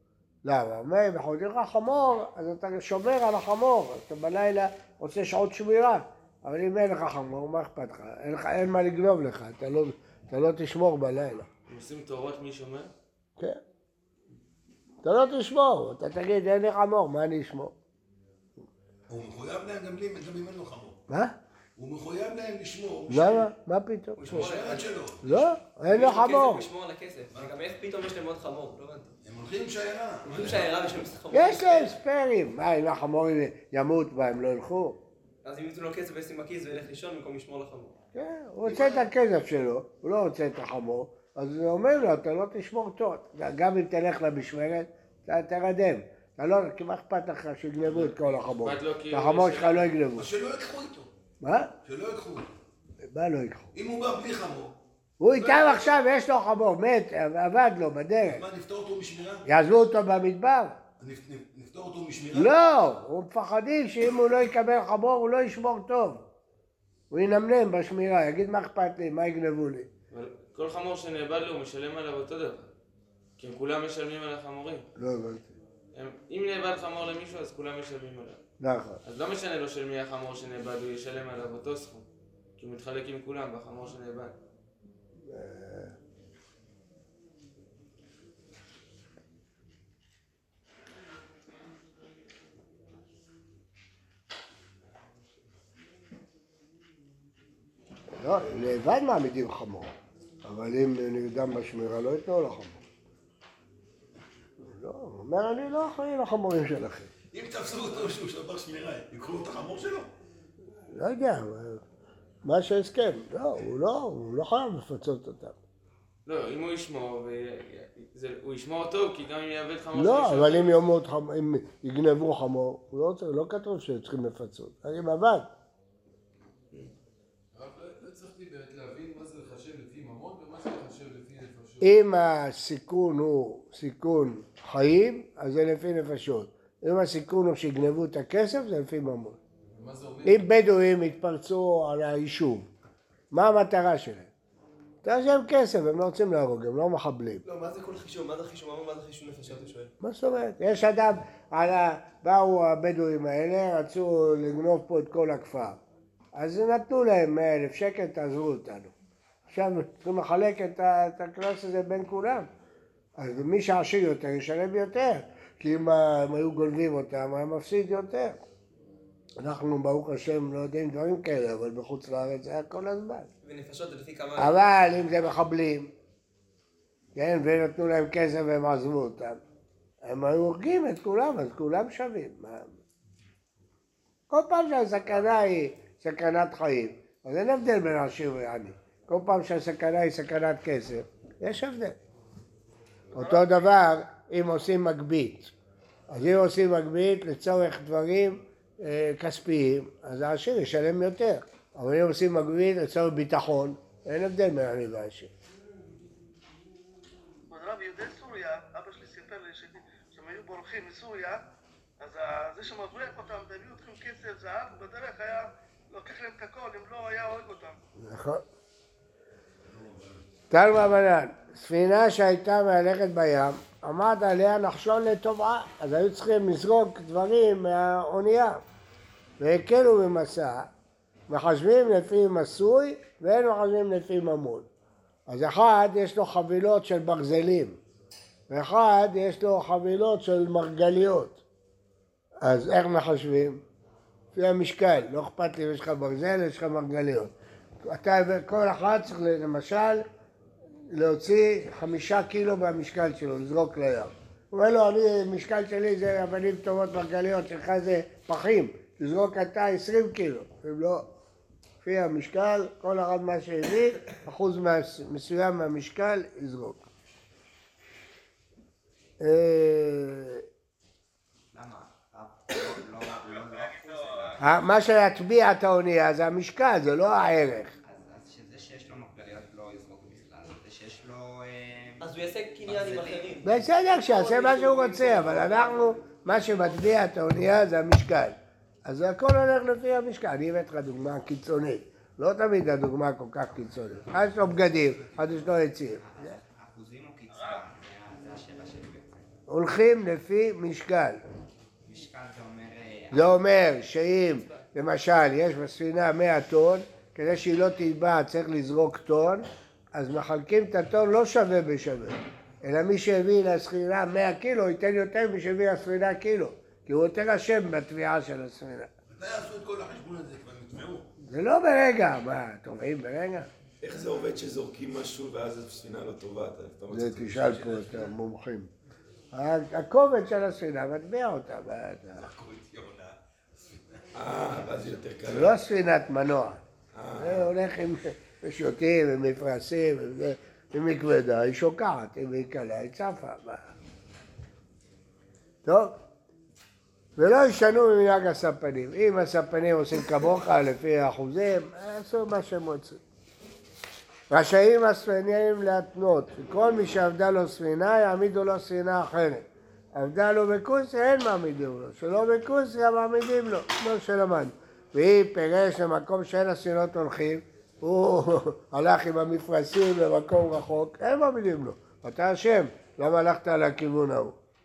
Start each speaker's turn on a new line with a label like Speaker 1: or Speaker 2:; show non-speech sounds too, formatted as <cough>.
Speaker 1: למה? הוא אומר, אם לך חמור, אז אתה שומר על החמור, אתה בלילה רוצה שעות שמירה, אבל אם אין לך חמור, מה אכפת לך? אין, לך, אין מה לגנוב לך, אתה לא, אתה לא תשמור בלילה.
Speaker 2: הם עושים תורות מי שומר?
Speaker 1: כן. אתה לא תשמור, אתה תגיד, אין לי חמור, מה אני אשמור?
Speaker 3: הוא מחויב להם גם לי, גם אם אין לו חמור.
Speaker 1: מה?
Speaker 3: הוא מחויב להם לשמור.
Speaker 1: למה? מה פתאום?
Speaker 4: הוא ישמור על
Speaker 3: משמרת שלו.
Speaker 1: לא, אין לו חמור.
Speaker 4: הוא ישמור על הכסף. וגם איך פתאום יש להם עוד חמור? לא הבנתי.
Speaker 3: הם הולכים עם שיירה.
Speaker 4: הם חושבים שהעירה בשביל מסת חמור.
Speaker 1: יש להם ספיירים. מה, אם החמור ימות בה, הם לא ילכו?
Speaker 4: אז אם ייתנו לו כסף וישים בכיס וילך לישון במקום לשמור לחמור.
Speaker 1: כן, הוא רוצה את הכסף שלו, הוא לא רוצה את החמור, אז הוא אומר לו, אתה לא תשמור טוב. גם אם תלך למשמרת, אתה תרדם. אתה לא, כי מה אכפת לך שיגנבו את כל החמור? את
Speaker 2: כי-
Speaker 1: החמור שלך לא יגנבו.
Speaker 3: אז שלא יקחו איתו.
Speaker 1: מה?
Speaker 3: שלא יקחו איתו.
Speaker 1: מה לא ייקחו?
Speaker 3: אם הוא בא בלי חמור,
Speaker 1: הוא איתם עכשיו, יש לו חמור, מת, עבד לו בדרך.
Speaker 3: מה, נפטור אותו משמירה?
Speaker 1: יעזבו אותו במדבר?
Speaker 3: נפ- נפ- נפטור אותו משמירה?
Speaker 1: לא, הוא מפחדים שאם הוא לא יקבל חמור, הוא לא ישמור טוב. הוא ינמנם בשמירה, יגיד מה אכפת לי, מה יגנבו לי.
Speaker 2: אבל כל חמור שנאבד לו הוא משלם עליו אותו דבר. כי הם כולם משלמים על החמורים.
Speaker 1: לא הבנתי.
Speaker 2: אם נאבד חמור למישהו אז כולם משלמים עליו.
Speaker 1: נכון.
Speaker 2: אז לא משנה לו של מי החמור שנאבד, הוא ישלם עליו אותו סכום. כי הוא מתחלק עם כולם בחמור שנאבד.
Speaker 1: לא, לבד מעמידים חמור. אבל אם נרדם בשמירה לא ייתנו לו חמור. לא, הוא אומר אני לא אחראי לחמורים שלכם.
Speaker 3: אם תפסו אותו שהוא שבר שמירה, יקחו את החמור שלו?
Speaker 1: לא יודע, מה שהסכם. לא, הוא לא, הוא לא חייב לפצות אותם.
Speaker 2: לא, אם הוא ישמור. הוא ישמור אותו, כי גם אם יאבד חמור
Speaker 1: לא, אבל אם אם יגנבו חמור, הוא לא לא כתוב שצריכים לפצות. אני עבד.
Speaker 5: הרב, הצלחתי באמת להבין מה זה לחשב לפי ממון ומה זה לחשב לפי נפשות.
Speaker 1: אם הסיכון הוא סיכון חיים, אז זה לפי נפשות. אם הסיכון הוא שיגנבו את הכסף, זה לפי ממון. אם בדואים יתפרצו על היישוב, מה המטרה שלהם? אתה שהם כסף, הם לא רוצים להרוג, הם לא מחבלים.
Speaker 4: לא, מה זה כל חישוב? מה זה חישוב? מה זה חישוב נפשות? הוא שואל.
Speaker 1: מה זאת אומרת? יש אדם. באו הבדואים האלה, רצו לגנוב פה את כל הכפר. אז נתנו להם 100 אלף שקל, תעזבו אותנו. עכשיו צריכים לחלק את הקנס הזה בין כולם. אז מי שעשיר יותר ישלם יותר, כי אם הם היו גונבים אותם, היה מפסיד יותר. אנחנו ברוך השם לא יודעים דברים כאלה, אבל בחוץ לארץ זה היה כל הזמן.
Speaker 4: ונפשות זה לפי כמה...
Speaker 1: אבל אם זה מחבלים, כן, ונתנו להם כסף והם עזבו אותם, הם היו הורגים את כולם, אז כולם שווים. כל פעם שהסכנה היא סכנת חיים, אז אין הבדל בין עשיר ועני. כל פעם שהסכנה היא סכנת כסף, יש הבדל. אותו דבר אם עושים מגבית. אז אם עושים מגבית לצורך דברים אה, כספיים, אז העשיר ישלם יותר. אבל אם עושים מגבית לצורך ביטחון, אין הבדל בין עני ועשיר.
Speaker 6: אבא שלי מסוריה, אז זה שמבריח אותם, והביאו אתכם כסף, זהב, בדרך היה לוקח להם את הכל, אם לא היה הורג אותם.
Speaker 1: נכון. בנן, ספינה שהייתה מהלכת בים, עמד עליה נחשון לטובעה, אז היו צריכים לזרוק דברים מהאונייה, והקלו במסע, מחשבים לפי מסוי ואין מחשבים לפי ממון. אז אחד יש לו חבילות של ברזלים, ואחד יש לו חבילות של מרגליות. אז איך מחשבים? לפי המשקל, לא אכפת לי אם יש לך ברזל, יש לך מרגליות. אתה, כל אחד צריך למשל להוציא חמישה קילו מהמשקל שלו, לזרוק לים. הוא אומר לו, אני, המשקל שלי זה אבנים טובות מרגליות, שלך זה פחים, תזרוק אתה עשרים קילו. אם לא, לפי המשקל, כל אחד מה שהביא, אחוז מס- מסוים מהמשקל יזרוק. אה,
Speaker 7: למה? לא, לא, לא, לא אחוז, אלא...
Speaker 1: ה- מה שיטביע את האונייה זה המשקל, זה לא הערך.
Speaker 7: אז שזה שיש לו מרגליות לא יזרוק בכלל, זה שיש לו... אה,
Speaker 4: אז הוא יעשה קניין עם אחרים.
Speaker 1: בסדר, שיעשה מה שהוא רוצה, אבל אנחנו, מה שמטביע את האונייה זה המשקל. אז הכל הולך לפי המשקל. אני הבאתי לך דוגמה קיצונית. לא תמיד הדוגמה כל כך קיצונית. אחד יש לו בגדים, אחד יש לו עצים.
Speaker 7: אחוזים או קצבה? זה- זה השאלה שלי בעצם.
Speaker 1: הולכים לפי משקל.
Speaker 7: משקל זה אומר...
Speaker 1: שאם, למשל, יש בספינה 100 טון, כדי שהיא לא תטבע צריך לזרוק טון, אז מחלקים את הטון לא שווה בשווה, אלא מי שהביא לספינה 100 קילו ייתן יותר ממי שהביא לספינה קילו, כי הוא יותר אשם בתביעה של הספינה.
Speaker 3: מתי עשו את כל החשבון הזה? כבר נטבעו?
Speaker 1: זה לא ברגע, מה, טובעים ברגע?
Speaker 8: איך זה עובד שזורקים משהו ואז הספינה לא טובעת? אתה
Speaker 1: זה תשאל פה את המומחים. הכובד של הספינה מטביע אותה, מה אתה-
Speaker 3: לקחו את יונה.
Speaker 8: אה, ואז זה.
Speaker 1: זה לא ספינת מנוע. זה הולך עם שוטים ומפרשים, אם היא שוקעת, היא קלה היא צפה. טוב, ולא ישנו ממנהג הספנים. אם הספנים עושים כמוך לפי האחוזים, יעשו מה שהם רוצים. רשאים הספינים להתנות, כל מי שעבדה לו ספינה יעמידו לו ספינה אחרת. עבדה לו בכוסי, אין מעמידים לו, שלא בכוסי מעמידים לו, כמו שלמדנו. ואם פירש למקום שאין הספינות הולכים, הוא <laughs> הלך עם המפרשים למקום רחוק, אין מעמידים לו. אתה אשם, למה הלכת לכיוון ההוא?